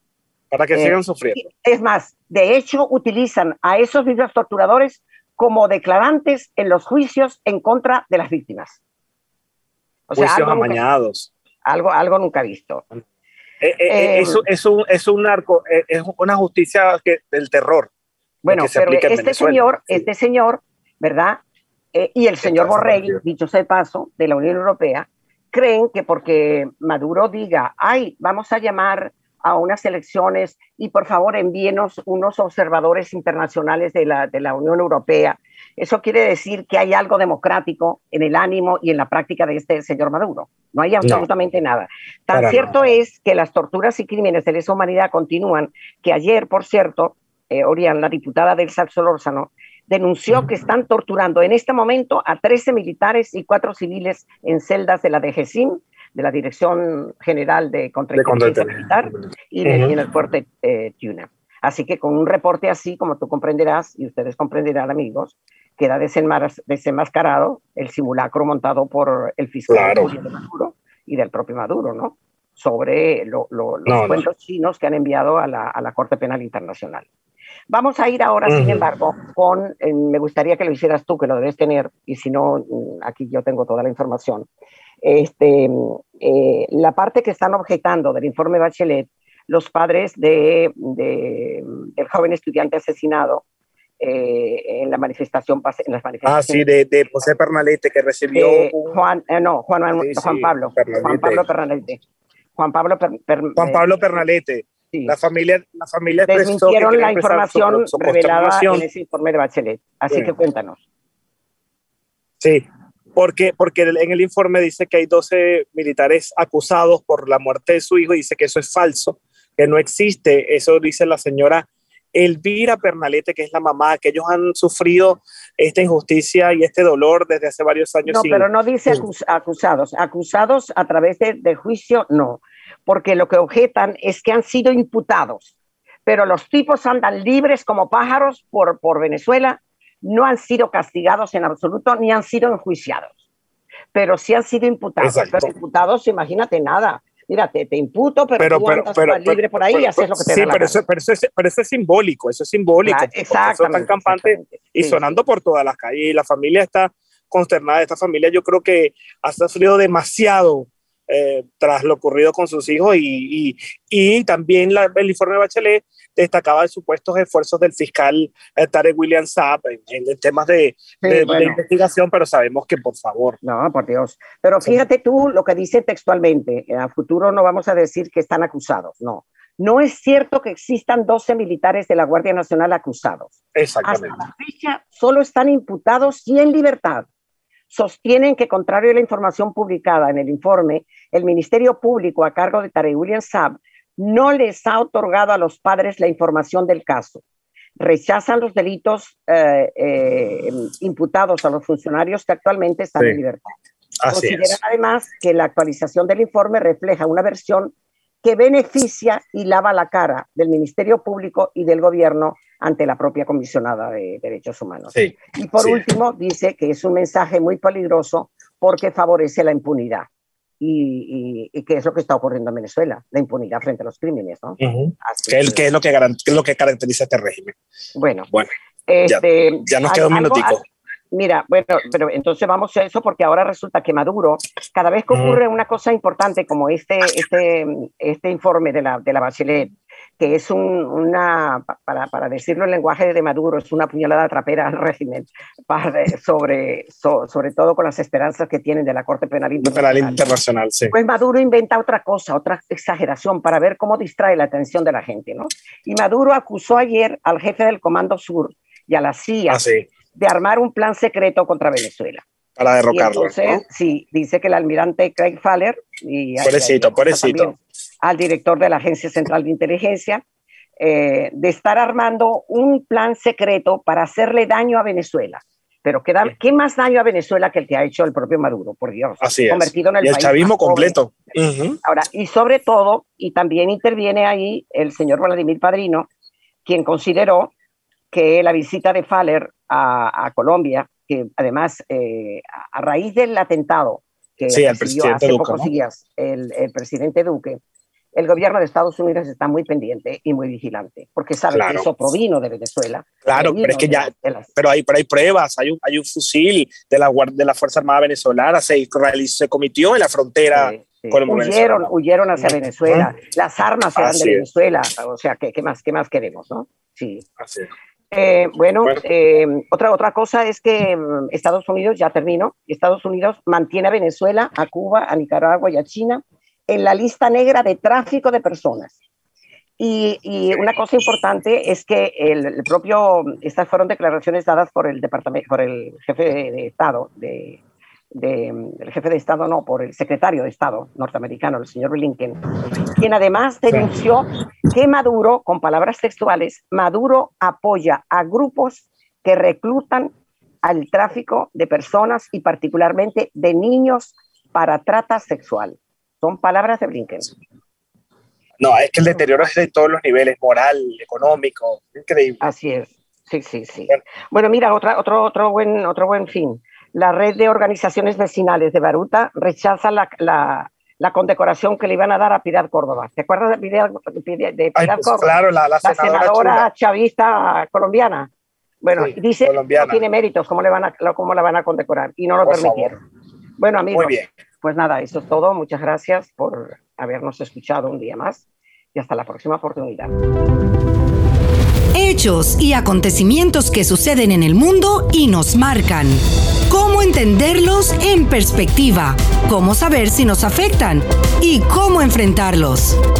Para que eh, sigan sufriendo. Es más, de hecho, utilizan a esos mismos torturadores como declarantes en los juicios en contra de las víctimas. O sea, juicios amañados. algo, algo nunca visto. Eh, eh, eso, es, un, es un narco, es una justicia que, del terror. Bueno, pero este señor, este señor, ¿verdad? y el señor Borrell, dicho sea de paso, de la Unión Europea, creen que porque Maduro diga, ay, vamos a llamar a unas elecciones y por favor envíenos unos observadores internacionales de la, de la Unión Europea. Eso quiere decir que hay algo democrático en el ánimo y en la práctica de este señor Maduro. No hay absolutamente nada. Tan cierto es que las torturas y crímenes de lesa humanidad continúan, que ayer, por cierto, eh, Orián, la diputada del Solórzano, denunció que están torturando en este momento a 13 militares y 4 civiles en celdas de la DGCIM de la Dirección General de Contrainteligencia Militar y, en el fuerte eh, Tuna. Así que con un reporte así, como tú comprenderás, y ustedes comprenderán, amigos, queda desenmascarado el simulacro montado por el fiscal de Maduro y del propio Maduro, ¿no? Sobre los cuentos chinos que han enviado a la, a la, Corte Penal Internacional. Vamos a ir ahora, sin embargo, con, eh, me gustaría que lo hicieras tú, que lo debes tener, y si no, mm, aquí yo tengo toda la información, este, eh, la parte que están objetando del informe Bachelet, los padres de, del joven estudiante asesinado eh, en la manifestación en las manifestaciones. Ah, sí, de, de José Pernalete que recibió eh, Juan, no, Juan, Juan Pablo, Juan Pablo Pernalete. Juan Pablo, Juan Pablo Pernalete. La familia, la familia desmintieron la información revelada en ese informe de Bachelet. Así que cuéntanos. Sí, porque, porque en el informe dice que hay 12 militares acusados por la muerte de su hijo y dice que eso es falso, que no existe. Eso dice la señora Elvira Pernalete, que es la mamá, que ellos han sufrido esta injusticia y este dolor desde hace varios años. No, pero no dice acusados. Acusados a través de, juicio, no, porque lo que objetan es que han sido imputados, pero los tipos andan libres como pájaros por, por Venezuela no han sido castigados en absoluto ni han sido enjuiciados, pero sí han sido imputados. Pero imputados, imagínate nada, mira, te, te imputo, pero, tú andas libre por ahí y haces lo que te sí, da la pero, eso, pero, eso es, pero eso es simbólico, eso es simbólico. exacto. Eso tan campante y sonando por todas las calles y la familia está consternada. Esta familia yo creo que ha sufrido demasiado eh, tras lo ocurrido con sus hijos y, y, y también la, el informe de Bachelet destacaba supuestos esfuerzos del fiscal eh, Tarek William Saab en, en, temas de, sí, de, bueno. de, investigación, pero sabemos que por favor. No, por Dios. Pero fíjate tú lo que dice textualmente, a futuro no vamos a decir que están acusados, no. No es cierto que existan 12 militares de la Guardia Nacional acusados. Exactamente. Hasta la fecha solo están imputados y en libertad sostienen que, contrario a la información publicada en el informe, el Ministerio Público a cargo de Tarek William Saab no les ha otorgado a los padres la información del caso. Rechazan los delitos eh, eh, imputados a los funcionarios que actualmente están sí. en libertad. Así Consideran es. además que la actualización del informe refleja una versión que beneficia y lava la cara del Ministerio Público y del gobierno ante la propia comisionada de derechos humanos. Sí, y por sí. último, dice que es un mensaje muy peligroso porque favorece la impunidad. Y, y, y, qué es lo que está ocurriendo en Venezuela, la impunidad frente a los crímenes, ¿no? Uh -huh. ¿Qué, que, ¿Qué, es lo que, es lo que caracteriza este régimen? Bueno, bueno este, ya, ya, nos queda un minutico. Mira, bueno, pero entonces vamos a eso porque ahora resulta que Maduro, cada vez que ocurre uh -huh. una cosa importante como este, este, este informe de la, de la Bachelet, que es un, una, para, para, decirlo en lenguaje de Maduro, es una puñalada trapera al régimen, para, sobre, so, sobre todo con las esperanzas que tienen de la Corte Penal Internacional. Penal Internacional sí. Pues Maduro inventa otra cosa, otra exageración para ver cómo distrae la atención de la gente, ¿no? Y Maduro acusó ayer al jefe del Comando Sur y a la CIA ah, sí. de armar un plan secreto contra Venezuela. Para derrocarlo. Y entonces, ¿no? sí, dice que el almirante Craig Faller y pobrecito, pobrecito. Al director de la Agencia Central de Inteligencia, eh, de estar armando un plan secreto para hacerle daño a Venezuela. Pero ¿qué, da, ¿qué, más daño a Venezuela que el que ha hecho el propio Maduro? Por Dios. Así convertido es. en el, y el país chavismo completo. Uh -huh. Ahora, y sobre todo, y también interviene ahí el señor Vladimir Padrino, quien consideró que la visita de Faller a, a Colombia que además eh, a raíz del atentado que sí, el presidente hace Duque, pocos ¿no? días el, el, presidente Duque, el gobierno de Estados Unidos está muy pendiente y muy vigilante, porque sabe claro. que eso provino de Venezuela. Claro, pero es que ya, las... pero hay, pero hay pruebas, hay un, hay un fusil de la, de la Fuerza Armada Venezolana, se, se cometió en la frontera. Sí. Sí. Huyeron, huyeron hacia Venezuela, las armas eran Así de Venezuela, es. o sea, ¿qué, ¿qué, más, ¿qué más queremos? ¿no? Sí. Así es. Eh, bueno, bueno. Eh, otra, otra cosa es que mm, Estados Unidos, ya termino, Estados Unidos mantiene a Venezuela, a Cuba, a Nicaragua y a China en la lista negra de tráfico de personas. Y, y una cosa importante es que el, el, propio, estas fueron declaraciones dadas por el departamento, por el jefe de, Estado, de, de, el jefe de Estado, no, por el secretario de Estado norteamericano, el señor Blinken, quien además denunció que Maduro, con palabras textuales, Maduro apoya a grupos que reclutan al tráfico de personas y particularmente de niños para trata sexual. Son palabras de Blinken. No, es que el deterioro es de todos los niveles, moral, económico, increíble. Así es, sí, sí, sí. Bueno, bueno mira, otra, otro, otro, buen, otro buen fin la red de organizaciones vecinales de Baruta rechaza la, la, la, condecoración que le iban a dar a Pilar Córdoba. ¿Te acuerdas de Pilar, de Pilar Ay, pues, Córdoba? Claro, la, la senadora, senadora chavista colombiana. Bueno, sí, dice colombiana. no tiene méritos, ¿cómo, le van a, ¿cómo la van a condecorar? Y no lo por permitieron. Favor. Bueno, amigos, Muy bien. Pues nada, eso es todo. Muchas gracias por habernos escuchado un día más y hasta la próxima oportunidad. Hechos y acontecimientos que suceden en el mundo y nos marcan. Cómo entenderlos en perspectiva, cómo saber si nos afectan y cómo enfrentarlos.